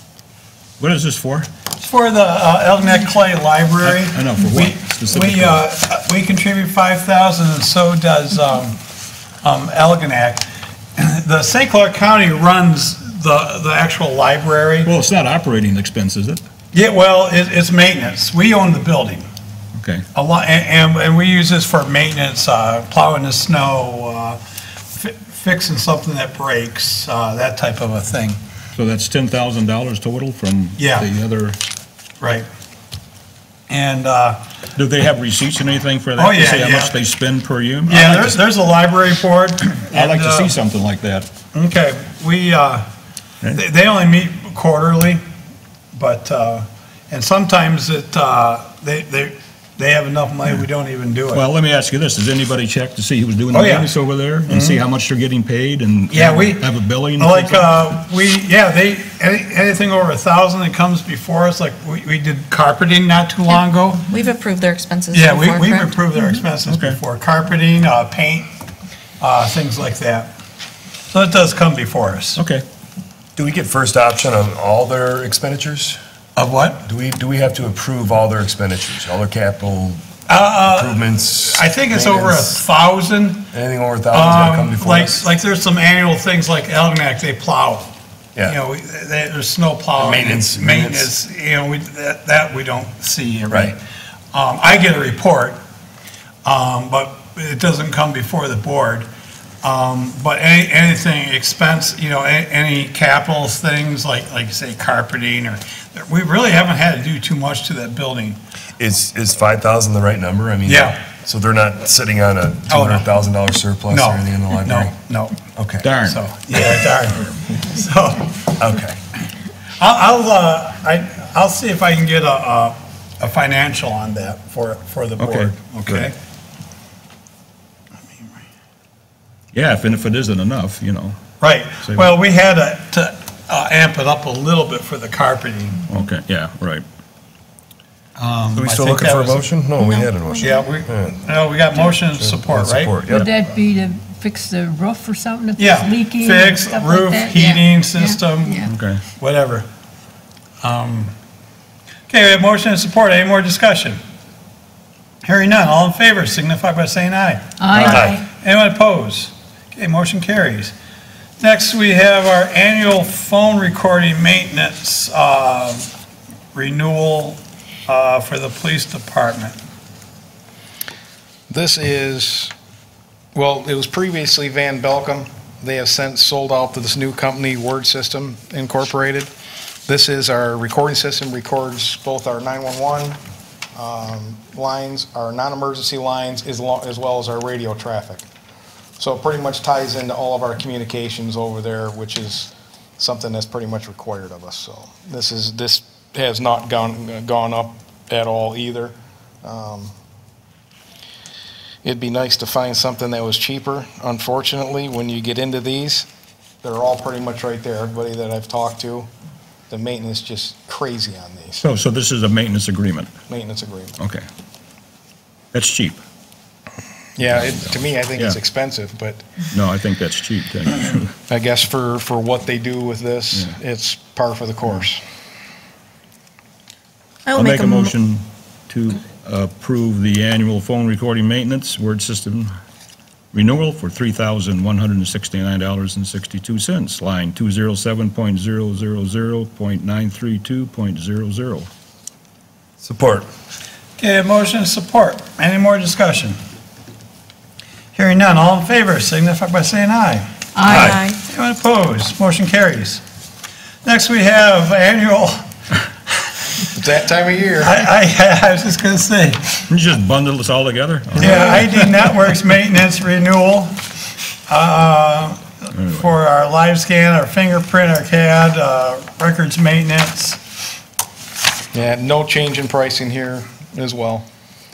What is this for? It's for the uh, Elginak Clay Library. I- I know, for what We- specifically? We, uh, we contribute 5,000 and so does um, um, Elginak. The St. Clair County runs the, the actual library. Well, it's not operating expense, is it? Yeah, well, it- it's maintenance. We own the building. Okay. A lot, and, and- and we use this for maintenance, uh, plowing the snow, uh, fi- fixing something that breaks, uh, that type of a thing. So that's ten thousand dollars total from Yeah. the other, Right. And, uh, do they have receipts and anything for Oh, that? To yeah, say how yeah. much they spend per year? I'd yeah, like there's, to- there's a library board. I'd like to see and, something like that. uh, Okay, we, uh, they they only meet quarterly, but, uh, and sometimes it, uh, they, they, they have enough money, we don't even do it. Well, let me ask you this, does anybody check to see who's doing the Oh, yeah. Mm-hmm. business over there? And see how much they're getting paid and? Yeah, we. Have a billing? Like, uh, we, yeah, they, any- anything over a thousand that comes before us, like, we, we did carpeting not too long ago. We've approved their expenses Yeah, we, before, we've correct? approved their expenses Mm-hmm. Okay. before, carpeting, uh, paint, uh, things like that. So it does come before us. Okay. Do we get first option on all their expenditures? Of what? Do we, do we have to approve all their expenditures, all their capital Uh, improvements? I think it's over a maintenance? thousand. Anything over a thousand's gonna come Um, before like, us? like there's some annual things like Elginak, they plow. You Yeah, know, we- they- there's snow plowing. Maintenance, Maintenance, you know, we, that, that we don't see every. Right. Um, I get a report, um, but it doesn't come before the board. Um, but any, anything expense, you know, a- any capital things like, like you say carpeting or, we really haven't had to do too much to that building. is, is five thousand the right number? I mean. Yeah. So they're not sitting on a two Oh, no. hundred thousand dollar surplus or No, anything in the library? no, no. Okay. Darn. So, yeah, darn. So. Okay. I'll, I'll, uh, I, I'll see if I can get a, a, a financial on that for, for the Okay, board, okay? great. Yeah, if, and if it isn't enough, you know, Right, So- well, we had a- to uh, amp it up a little bit for the carpeting. okay, yeah, right. Are we Um, I still think looking that for a was a- motion? No, we had a motion. Yeah, we, no, we got motion and support, right? Support, Would yeah. that be to fix the roof or something if Yeah, it's leaking? and fix, stuff like roof, that? Yeah, heating yeah, system. yeah. Okay. Whatever. Um, Okay, we have motion and support, any more discussion? Hearing none, all in favor signify by saying aye. Aye. Anyone opposed? Okay, motion carries. Next, we have our annual phone recording maintenance uh, renewal uh, for the police department. This is, well, it was previously Van Belcom. They have since sold out to this new company, Word System Incorporated. This is our recording system, records both our 911 um, lines, our non-emergency lines, as lo- as well as our radio traffic. So it pretty much ties into all of our communications over there, which is something that's pretty much required of us, so. This is, this has not gone, gone up at all either. Um, It'd be nice to find something that was cheaper. Unfortunately, when you get into these, they're all pretty much right there. Everybody that I've talked to, the maintenance just crazy on these, So, so this is a maintenance agreement, maintenance agreement. okay. That's cheap. Yeah, it, to me, I think it's Yeah. expensive, but No, I think that's cheap, thank you. I guess for, for what they do with this, it's par for the course. I will I'll make a mo- motion to approve the annual phone recording maintenance word system renewal for $3,169.62, line 207.000.932.00. Support. Okay, a motion and support. Any more discussion? Hearing none, all in favor signify by saying aye. Aye. Anyone opposed? Motion carries. Next, we have annual, It's that time of year. I, I, I was just gonna say, Can you just bundle this all together? yeah, ID Networks Maintenance Renewal, uh, for our live scan, our fingerprint, our CAD, uh, records maintenance. Yeah, no change in pricing here as well.